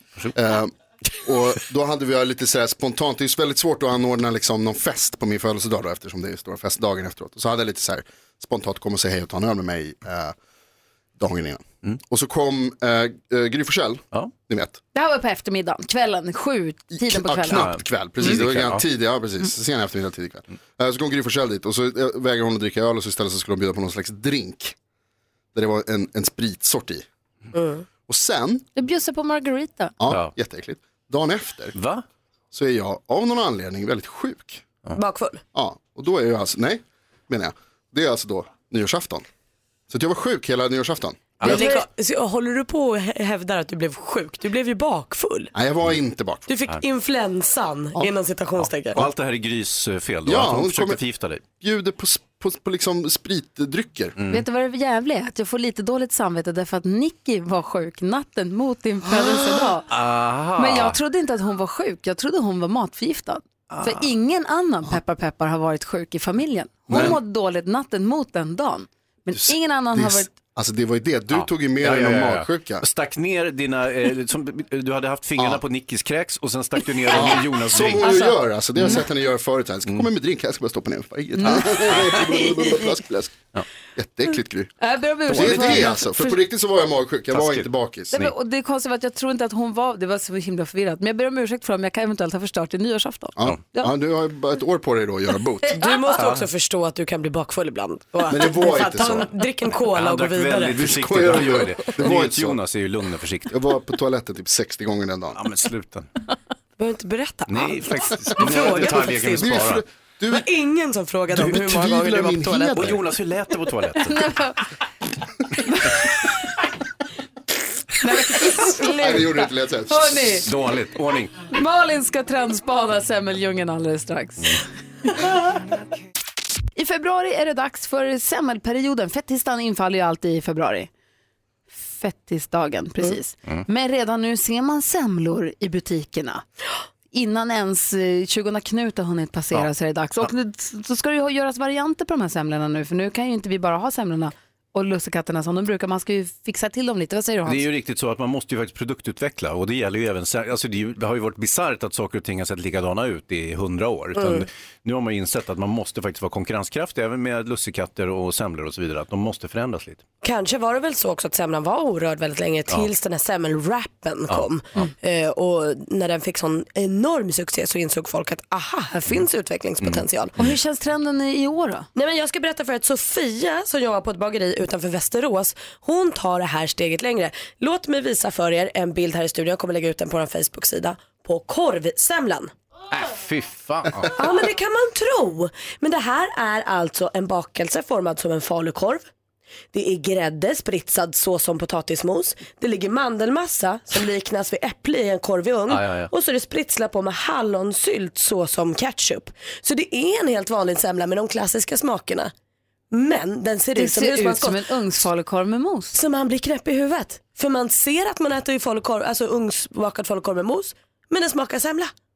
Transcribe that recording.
Eh, och då hade vi lite så här spontant, det är väldigt svårt att anordna liksom någon fest på min födelsedag då, eftersom det är stora festdagen efteråt. Och så hade jag lite så här spontant kom och säga hej och ta en öl med mig eh, dagen innan. Och så kom eh, eh, Gry Forssell, Ja. ni vet. Det här var på eftermiddagen, kvällen, sju, tiden på Ja, kvällen. knappt kväll, precis. Mm. Det var Kväll, ja. tidig, ja precis. Sen eftermiddag, tidig kväll. Eh, Så kom Gry Forssell dit och så eh, vägrade hon att dricka öl och så istället så skulle hon bjuda på någon slags drink. Där det var en, en spritsort i. Och sen, Du bjussar på margarita. ja, Ja. jätteäckligt. Dagen efter Va? så är jag av någon anledning väldigt sjuk. Bakfull. Ja, och då är jag alltså, nej, menar jag. Det är alltså då nyårsafton. Så att jag var sjuk hela nyårsafton. Men det är klart, så Håller du på och hä- hävdar att du blev sjuk? Du blev ju bakfull. Nej, jag var inte bakfull. Du fick influensan inom citationstecken. Och allt det här är Grys fel då? Ja, hon hon försökte förgifta dig? Bjuder på, på, på liksom spritdrycker. Mm. Vet du vad det jävliga är? Att jag får lite dåligt samvete därför att Nicky var sjuk natten mot din födelsedag. Men jag trodde inte att hon var sjuk, jag trodde hon var matförgiftad. För ingen annan peppar peppar har varit sjuk i familjen. Hon Nej. mådde dåligt natten mot den dagen. Men ingen annan har varit... alltså det var ju det, du Ja. tog ju med Ja, dig ja, någon ja, ja. magsjuka. Stack ner dina, eh, som, du hade haft fingrarna Ja. på Nickis kräks och sen stack du ner dem i Jonas Som drink. hon ju gör, alltså, det har jag sett henne göra förut. Jag ska komma med drink, jag ska bara stoppa ner. Flask, flask. Jätteäckligt Gry. Det är det för- alltså, för på riktigt så var jag magsjuk, jag var Taskigt. inte bakis. Nej, men, och det är konstigt att jag tror inte att hon var, det var så himla förvirrat. Men jag ber om ursäkt för om jag kan eventuellt ha förstört din nyårsafton. Ja. Ja, du har ju bara ett år på dig då att göra bot. Du måste också förstå att du kan bli bakfull ibland. Men det var inte så. Drick en cola och gå drack vidare. väldigt han du? gör det. Det var inte så. Jonas är ju lugn och försiktig. Jag var på toaletten typ 60 gånger den dagen. Ja men sluta. Du behöver inte berätta Nej allt. faktiskt. Du Några frågade detaljer kan vi faktiskt. spara. Du, Det var ingen som frågade om hur många gånger du var på toaletten. Och. Jonas, hur lät det på toaletten? nej det gjorde inte, lät så här. Hörni, Dåligt, ordning. Malin ska trendspana semmeldjungeln alldeles strax. I februari är det dags för semmelperioden. Fettisdagen infaller ju alltid i februari. Fettisdagen, precis. Men redan nu ser man semlor i butikerna. Innan ens eh, 20 Knut har hunnit passera så är det dags. Och nu- så ska det ju göras varianter på de här semlorna nu. För nu kan ju inte vi bara ha semlorna och lussekatterna som de brukar. Man ska ju fixa till dem lite. Vad säger du Hans? Det är ju riktigt så att man måste ju faktiskt produktutveckla och det gäller ju även, alltså det, ju- det har ju varit bisarrt att saker och ting har sett likadana ut i hundra år. Utan Mm. Nu har man ju insett att man måste faktiskt vara konkurrenskraftig även med lussekatter och semlor och så vidare. Att de måste förändras lite. Kanske var det väl så också att semlan var orörd väldigt länge tills den här semmelwrappen kom. Eh, och när den fick sån enorm succé så insåg folk att aha, här finns utvecklingspotential. Och hur känns trenden i i år då? Nej, men jag ska berätta för att Sofia som jobbar på ett bageri utanför Västerås, hon tar det här steget längre. Låt mig visa för er en bild här i studion, jag kommer lägga ut den på vår Facebook-sida, på korvsemlan. Äh, fy fan. Ja men det kan man tro. Men det här är alltså en bakelse formad som en falukorv. Det är grädde spritsad så som potatismos. Det ligger mandelmassa som liknas vid äpple i en korv i ugn. Ja, ja, ja. Och så är det spritslar på med hallonsylt så som ketchup. Så det är en helt vanlig semla med de klassiska smakerna. Men den ser Det ut som ser ut som en ugnsfalukorv med mos. Så man blir knäpp i huvudet. För man ser att man äter ju falukorv, alltså ugnsbakad falukorv med mos. Men den smakar semla.